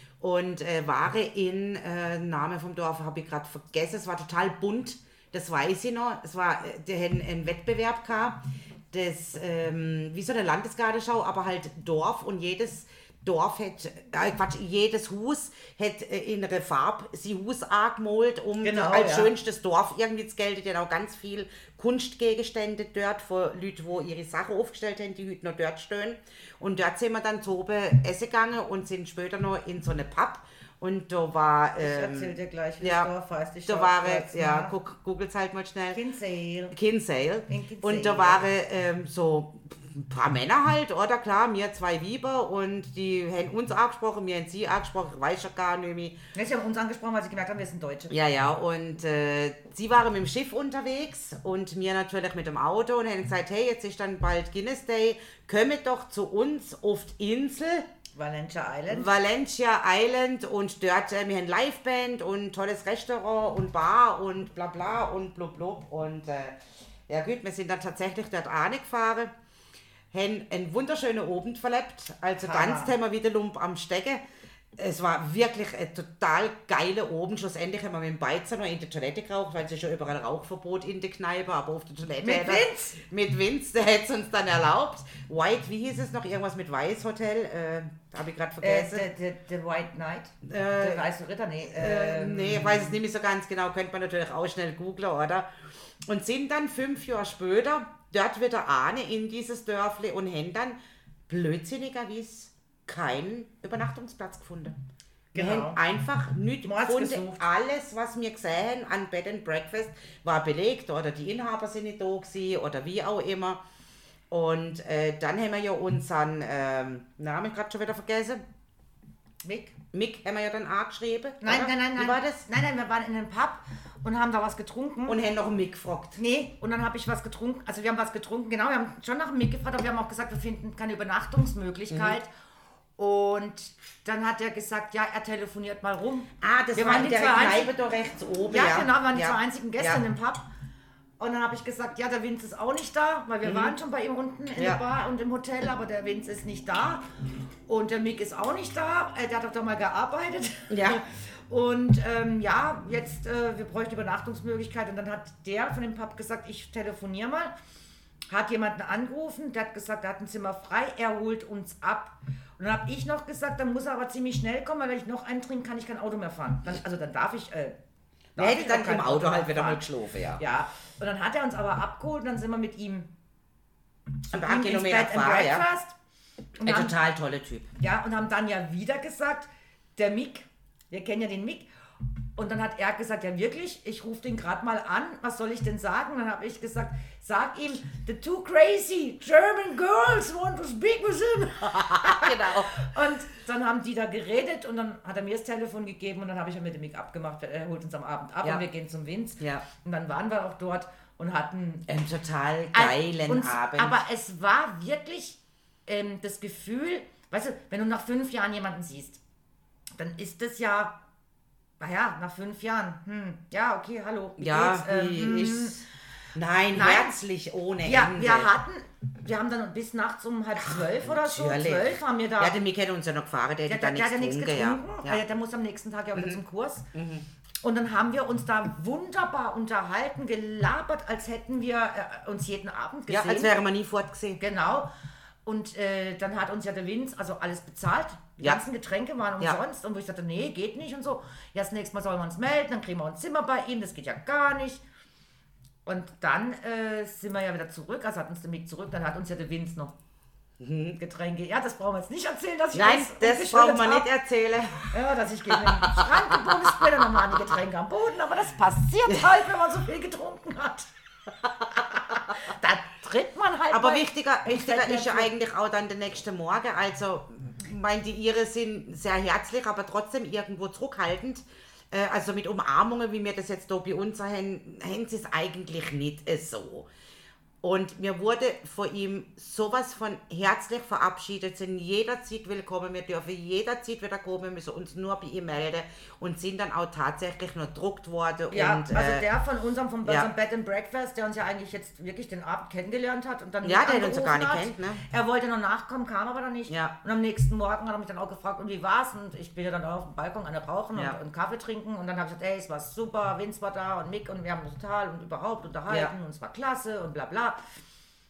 Und äh, waren in, äh, Name vom Dorf habe ich gerade vergessen, es war total bunt, das weiß ich noch. Es war, äh, die haben einen Wettbewerb gehabt, das, ähm, wie so eine Landesgartenschau, aber halt Dorf und jedes Dorf hat, äh, Quatsch, jedes Haus hat äh, in einer Farbe sein Haus angemalt, um Genau, als ja. schönstes Dorf irgendwie zu gelten. Dann auch ganz viel Kunstgegenstände dort von Leuten, die ihre Sachen aufgestellt haben, die heute noch dort stehen. Und dort sind wir dann zu oben essen gegangen und sind später noch in so eine Pub. Und da war. Ich Ähm, erzähl dir gleich, wie ja, das Dorf heißt. Ich da war, kurz ja, guck, googelt halt mal schnell. Kinsale. Kinsale. In Kinsale. Und da waren ähm, so ein paar Männer halt, oder klar, mir zwei Weiber und die haben uns angesprochen, wir haben sie angesprochen, ich weiß ja gar nicht mehr. Ja, sie haben uns angesprochen, weil sie gemerkt haben, wir sind Deutsche. Ja, ja, und äh, sie waren mit dem Schiff unterwegs und mir natürlich mit dem Auto und haben gesagt, hey, jetzt ist dann bald Guinness Day, kommt doch zu uns auf die Insel. Valencia Island. Valencia Island und dort, äh, wir haben Liveband und tolles Restaurant und Bar und bla bla und blub blub und äh, ja gut, wir sind dann tatsächlich dort angefahren, haben einen wunderschönen Abend verlebt, also Hammer. ganz haben wir wieder Lump am Stecken. Es war wirklich ein total geiler Abend. Schlussendlich haben wir mit dem Beizer noch in der Toilette geraucht, weil es ist ja überall Rauchverbot in der Kneipe, aber auf der Toilette. Mit Vince? Mit Vince, der hätte es uns dann erlaubt. White, wie hieß es noch? Irgendwas mit Weiß Hotel? Äh, Habe ich gerade Äh, vergessen. der White Knight. Äh, der weiße Ritter, nee. Äh, ähm, nee, ich weiß es nicht mehr so ganz genau, könnte man natürlich auch schnell googlen, oder? Und sind dann fünf Jahre später dort wieder Ahne in dieses Dörfli und haben dann blödsinnigerweise keinen Übernachtungsplatz gefunden. Wir Genau. haben einfach nichts gefunden. Alles, was wir gesehen haben an Bed and Breakfast, war belegt oder die Inhaber sind nicht da gewesen oder wie auch immer. Und äh, dann haben wir ja unseren ähm, Namen gerade schon wieder vergessen. Mick? Mick haben wir ja dann angeschrieben. Nein, oder? nein, nein, nein. Wie war das? Nein, nein, wir waren in einem Pub und haben da was getrunken. Und haben noch einen Mick gefragt. Nee, und dann habe ich was getrunken. Also wir haben was getrunken, genau, wir haben schon nach dem Mick gefragt, aber wir haben auch gesagt, wir finden keine Übernachtungsmöglichkeit. Mhm. Und dann hat er gesagt, ja, er telefoniert mal rum. Ah, das Wir war waren die der Kneipe da rechts oben. Ja, Ja, genau, wir waren die ja. zwei einzigen Gäste ja. in dem Pub. Und dann habe ich gesagt, ja, der Vince ist auch nicht da, weil wir waren schon bei ihm unten in Mhm. Der Bar und im Hotel, aber der Vince ist nicht da. Und der Mick ist auch nicht da. Äh, der hat doch da mal gearbeitet. Ja. Und ähm, ja, jetzt, äh, wir bräuchten Übernachtungsmöglichkeit. Und dann hat der von dem Pub gesagt, ich telefoniere mal. Hat jemanden angerufen, der hat gesagt, er hat ein Zimmer frei, er holt uns ab. Und dann habe ich noch gesagt, dann muss er aber ziemlich schnell kommen, weil wenn ich noch einen trinken kann, ich kein Auto mehr fahren. Dann, also dann darf ich... Äh, darf hätten ich dann im Auto halt mehr wieder mal geschlafen, ja. Ja, und dann hat er uns aber abgeholt und dann sind wir mit ihm Ein paar ins Kilometer Bed and fahren, ja. Und Ein haben, total toller Typ. ja, und haben dann ja wieder gesagt, der Mick, wir kennen ja den Mick, und dann hat er gesagt, ja wirklich, ich rufe den gerade mal an, was soll ich denn sagen? Und dann habe ich gesagt, sag ihm, the two crazy German girls want to speak with him. genau. Und dann haben die da geredet und dann hat er mir das Telefon gegeben und dann habe ich ja mit dem Mick abgemacht, er holt uns am Abend ab Ja. und wir gehen zum Vince. Ja. Und dann waren wir auch dort und hatten Ein total geilen und, Abend. Aber es war wirklich ähm, das Gefühl, weißt du, wenn du nach fünf Jahren jemanden siehst, dann ist es ja, naja, nach fünf Jahren, hm, ja, okay, hallo. wie ja, geht's? Ähm, wie hm, ist. Nein, Nein. herzlich ohne ja, Ende. wir hatten, wir haben dann bis nachts um halb zwölf oder so, natürlich. zwölf haben wir da. Ja, der hätte uns ja noch gefahren, der Der, der, der hat ja nichts getrunken. Ja. Ja. Ja. Der muss am nächsten Tag ja wieder zum Kurs. Und dann haben wir uns da wunderbar unterhalten, gelabert, als hätten wir äh, uns jeden Abend ja, gesehen. als wäre man nie fortgesehen. Genau. Und äh, dann hat uns ja der Vince also alles bezahlt. Die Ja. ganzen Getränke waren Ja. umsonst. Und wo ich sagte, nee, geht nicht und so. Ja, das nächste Mal sollen wir uns melden, dann kriegen wir ein Zimmer bei ihm, das geht ja gar nicht. Und dann äh, sind wir ja wieder zurück, also hat uns der Mick zurück, dann hat uns ja der Vince noch Getränke. Ja, das brauchen wir jetzt nicht erzählen, dass ich Mhm. Nein, das brauchen wir nicht erzählen. Ja, dass ich gegen den Schrank gebumst bin und waren die Getränke am Boden, aber das passiert halt, wenn man so viel getrunken hat. da tritt man halt Aber wichtiger, wichtiger ist ja eigentlich auch dann der nächste Morgen. Also, ich meine, die Ihre sind sehr herzlich, aber trotzdem irgendwo zurückhaltend. Äh, Also mit Umarmungen, wie wir das jetzt da bei uns haben, sie es eigentlich nicht so. Und mir wurde von ihm sowas von herzlich verabschiedet, sind jederzeit willkommen, wir dürfen jederzeit wieder kommen, wir müssen uns nur bei ihm melden und sind dann auch tatsächlich nur gedruckt worden. Ja, und, also äh, der von unserem, von ja. Bed and Breakfast, der uns ja eigentlich jetzt wirklich den Abend kennengelernt hat und dann Ja, der uns ja gar nicht angerufen kennt, ne? Er wollte noch nachkommen, kam aber dann nicht. Ja. Und am nächsten Morgen hat er mich dann auch gefragt, und wie war's? Und ich bin ja dann auf dem Balkon an der Rauchen Ja. und, und Kaffee trinken und dann habe ich gesagt, ey, es war super, Vince war da und Mick und wir haben uns total und überhaupt unterhalten und es war klasse und bla bla.